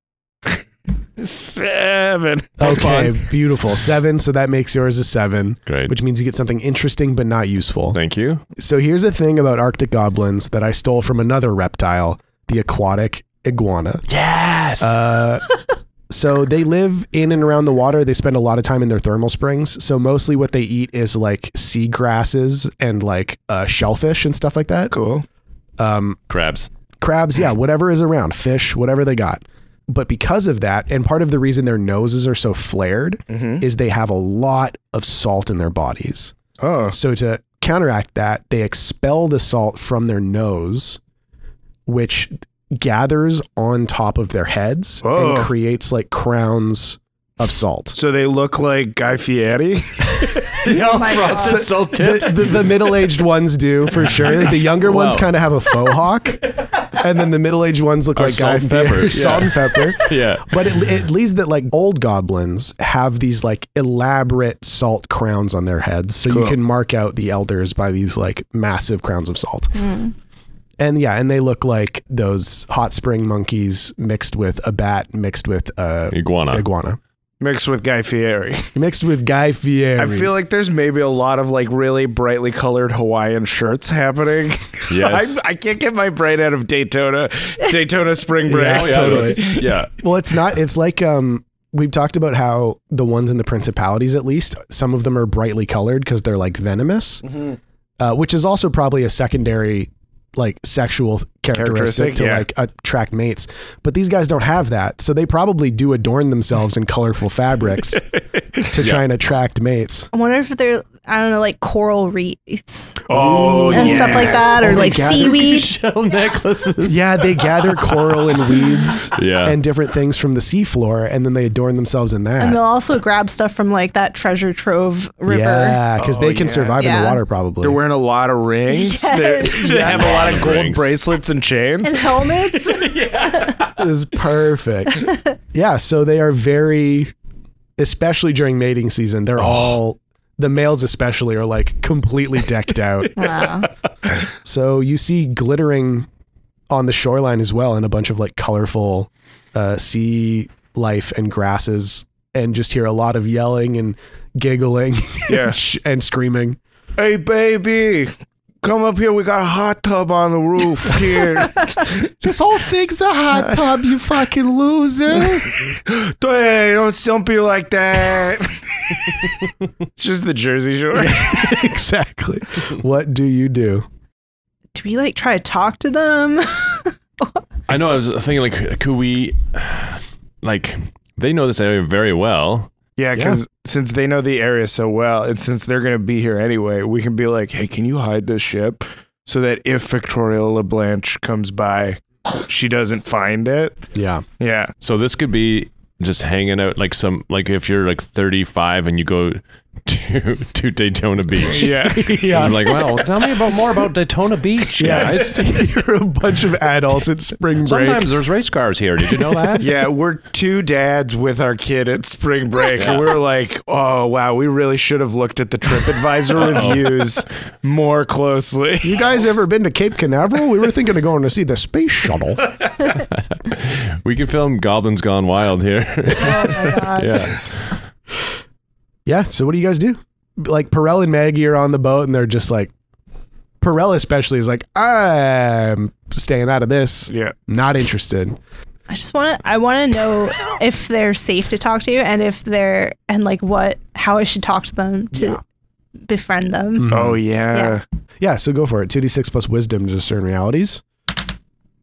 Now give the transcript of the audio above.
Seven. Okay. Beautiful. Seven. So that makes yours a seven, Great. which means you get something interesting but not useful. Thank you. So here's a thing about Arctic goblins that I stole from another reptile, the aquatic iguana. Yes. Uh, so they live in and around the water. They spend a lot of time in their thermal springs. So mostly what they eat is like sea grasses and like uh, shellfish and stuff like that. Cool. Um, Crabs. crabs, yeah, whatever is around, fish, whatever they got. But because of that, and part of the reason their noses are so flared is they have a lot of salt in their bodies. Oh. So to counteract that, they expel the salt from their nose, which gathers on top of their heads Oh. and creates like crowns of salt. So they look like Guy Fieri. oh my God. salt The, the, the middle-aged ones do for sure. The younger ones Wow. kind of have a faux hawk, and then the middle-aged ones look Are like Guy salt and Fieri- pepper, yeah. salt and pepper. yeah. But it, it leads that like old goblins have these like elaborate salt crowns on their heads. So you Cool. can mark out the elders by these like massive crowns of salt. And yeah, and they look like those hot spring monkeys mixed with a bat, mixed with uh, Iguana. iguana, Mixed with Guy Fieri. mixed with Guy Fieri. I feel like there's maybe a lot of like really brightly colored Hawaiian shirts happening. Yes. I, I can't get my brain out of Daytona, Daytona spring break. Yeah, Oh, yeah, Totally. that's- Yeah. well, it's not. It's like um, we've talked about how the ones in the principalities, at least, some of them are brightly colored because they're like venomous, Mm-hmm. uh, which is also probably a secondary like sexual th- Characteristic, characteristic, to yeah. like attract mates. But these guys don't have that, so they probably do adorn themselves in colorful fabrics to try and attract mates. I wonder if they're, I don't know, like coral reefs Oh, and stuff like that, or Oh, they like gather- seaweed. Shell necklaces. Yeah, they gather coral and weeds Yeah. and different things from the seafloor, and then they adorn themselves in that. And they'll also grab stuff from like that treasure trove river. Yeah, because Oh, they can yeah. survive in Yeah. the water probably. They're wearing a lot of rings. Yes. They're- They have a lot of gold Rings. bracelets and chains. and helmets. This is perfect. yeah, so they are very, especially during mating season, they're all, the males especially, are like completely decked out. wow. So you see glittering on the shoreline as well, and a bunch of like colorful uh, sea life and grasses, and just hear a lot of yelling and giggling Yeah. sh- and screaming. Hey, baby, come up here. We got a hot tub on the roof here. This whole thing's a hot tub, you fucking loser. hey, don't don't be like that. it's just the Jersey Shore. exactly. What do you do? Do we like try to talk to them? I know. I was thinking, like, could we, like, they know this area very well. Yeah, because since they know the area so well, and since they're going to be here anyway, we can be like, hey, can you hide this ship so that if Victoria LeBlanche comes by, she doesn't find it? Yeah. Yeah. So this could be just hanging out, like some, like if you're like 35 and you go to to Daytona Beach. Yeah. Yeah. like, well, tell me about more about Daytona Beach, guys. You're a bunch of adults at spring break. Sometimes there's race cars here. Did you know that? Yeah, we're two dads with our kid at spring break, and we're like, "Oh wow, we really should have looked at the Oh. TripAdvisor reviews more closely." You guys ever been to Cape Canaveral? We were thinking of going to see the space shuttle. We can film Goblins Gone Wild here. yeah. Yeah. So what do you guys do? Like Perel and Maggie are on the boat and they're just like, Perel especially is like, I'm staying out of this. Yeah. Not interested. I just want to. I want to know if they're safe to talk to, and if they're and like what, how I should talk to them to befriend them. Oh Mm-hmm. yeah. Yeah. So go for it. 2d6 plus wisdom to discern realities.